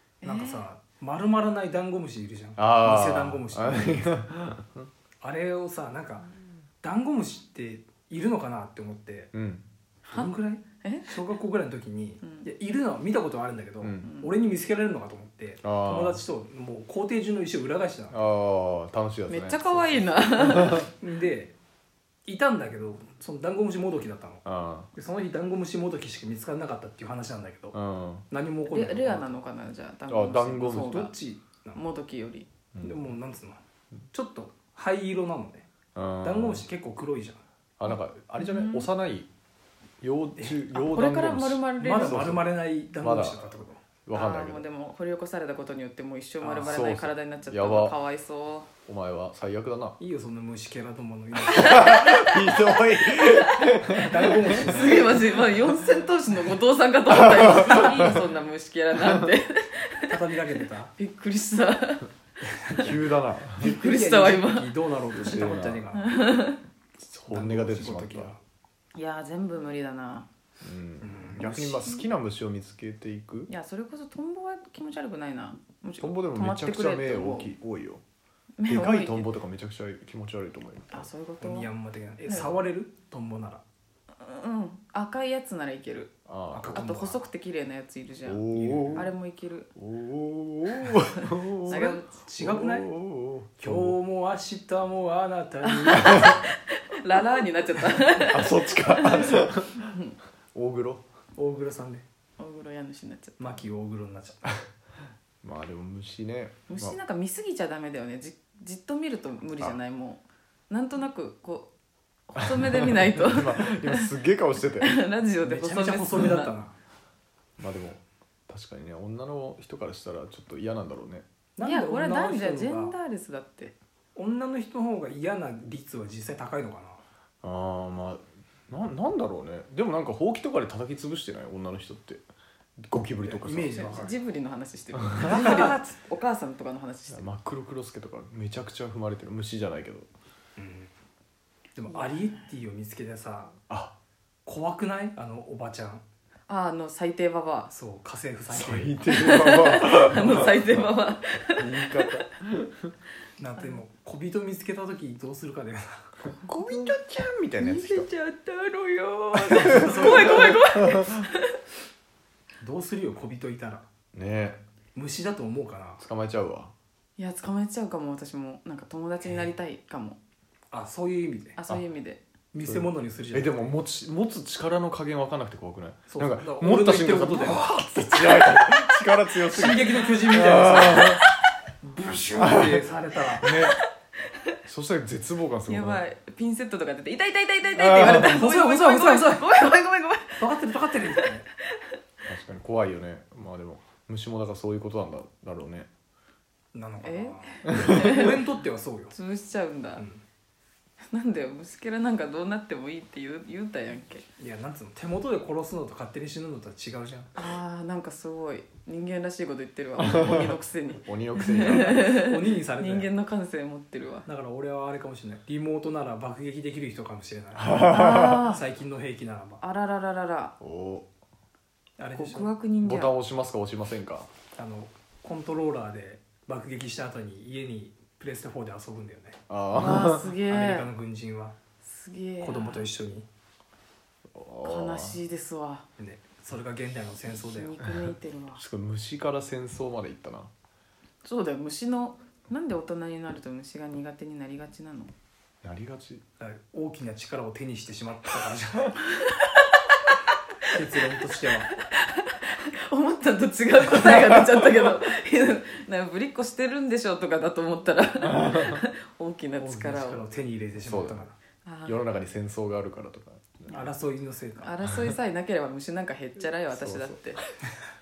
なんかさ丸まらないダンゴムシいるじゃんああ偽ダンゴム シああれをさなんかダンゴムシっているのかなって思ってうんどのくらいえ小学校ぐらいの時に、うんいやいるのは見たことはあるんだけど、うん俺に見つけられるのかと思ってあー友達ともう校庭中の石を裏返してたああ楽しいやつめねっちゃ可愛いなのでいたんだけどそのダンゴムシもどきだったのあでその日ダンゴムシもどきしか見つからなかったっていう話なんだけど、あうん何も起こんレなかったレアなのかなじゃあダあダンゴムシの方どがっちなのもどきよりうんでもなんつうのちょっと灰色なのねダダンゴムシ結構黒いじゃんあなんかあれじゃない、うん幼い幼虫あ幼こダれンゴからム丸々れシるまだ丸まれないダンゴムシだったってこと、わかんないあーけもうどでも掘り起こされたことによってもう一生丸まあーれそうなそいう体になっちゃったやばかわいそお前は最悪だ ないいよそんな虫キャラどもの命ひどいダンゴムシうすげえマジ、まあ、四千頭身の後藤さんかと思 ったよいいよそんな虫キャラなんて畳みかけてたびっくりした 急だなびっくりしたわ今どうなろうとしてたことじゃねえかな本音が出てしまダンゴムシごったきだいやー全部無理だなうんうん逆にまあ好きな虫を見つけていくいやそれこそトンボは気持ち悪くないなもちトンボでもめちゃくちゃ目大きい多いよ目で大かきいいトンボとかめちゃくちゃ気持ち悪いと思うよあそういうことオニヤンマ的なえはい触れるトンボならうん赤いやつならいけるあ赤ああと細くて綺麗なやついるじゃんおおあれもいけるおおおそれ違くない今日も明日もあな たにララーになっちゃった あそっちか大黒大黒さんね大黒家主になっちゃった牧大黒になっちゃっまあでも虫ねま虫あなんか見すぎちゃダメだよねじじっと見ると無理じゃないもうなんとなくこう細めで見ないと 今今すっげえ顔しててラジオたでめちゃ細めめちゃ細身だったまあでも確かにね女の人からしたらちょっと嫌なんだろうねないやこれは男女ジェンのダがーレスだって女の人の方が嫌な率は実際高いのかああまあななんだろうねでもなんかほうきとかで叩き潰してない女の人ってゴキブリとかさイメージはわかるジブリの話してるジブリなお母さんとかの話して る真っ黒クロスケとかめちゃくちゃ踏まれてる虫じゃないけどうんでもアリエッティを見つけてさあ怖くないあのおばちゃんああの最低ババそう家政婦最低最低は アあの最低ババア言い方なんてもう小人見つけた時どうするかで小人ちゃんみたいなや見つ来せたちゃったのよ怖い怖い怖いどうするよ小人いたらね虫だと思うかな捕まえちゃうわいや捕まえちゃうかも私もなんか友達になりたいかもあそういう意味であそういう意味で見せ物にするじゃんえでも持ち持つ力の加減分かんなくて怖くないそうなんかだから持った瞬間俺の言ってることだよ バーッて強い力強すぎ進て撃の巨人みたいなさあブシューってされたらーねそしたら絶望感すごくやなばいいピンセットとか出て痛い痛い痛い痛い痛いって言われたらあーごめんごめん遅い遅い遅い遅いごめんごめんごめんごめん分かってる分かってるみたいな確かに怖いよねまあでも虫もだからそういうことなんだだろうねなのかな俺にとってはそうよ、潰しちゃうんだうなんだよ虫けらなんかどうなってもいいって言う言うたやんけん、いやなんつうの手元で殺すのと勝手に死ぬのとは違うじゃんあーなんかすごい人間らしいこと言ってるわ鬼のくせに鬼の くせにな鬼にされて人間の感性持って るわだから俺はあれかもしれないリモートなら爆撃できる人かもしれない あー最近の兵器ならばあらららららおあれでし極ょ悪人ボタ間ン押しますか押しませんかあのコントローラーで爆撃した後に家にプレステ4で遊ぶんだよねああーすげアメリカえの軍人はすげえ子供と一緒にあ悲いしいですわねそれが現代の戦争皮だよ肉めいてるわちょっと虫から戦争まで行ったなそうだよ虫のなんで大人になると虫が苦手になりがちなのなりがちだから大きな力を手にしてしまったからじ ゃん結論としては思ったんと違う答えが出ちゃったけど なんかぶりっこしてるんでしょとかだと思ったら 大きな大きな力力をを手に入れてしまったかあ世ーの中に戦争があるからとか、ら争いのせいか争いさえなければ虫なんかへっちゃらよ私だって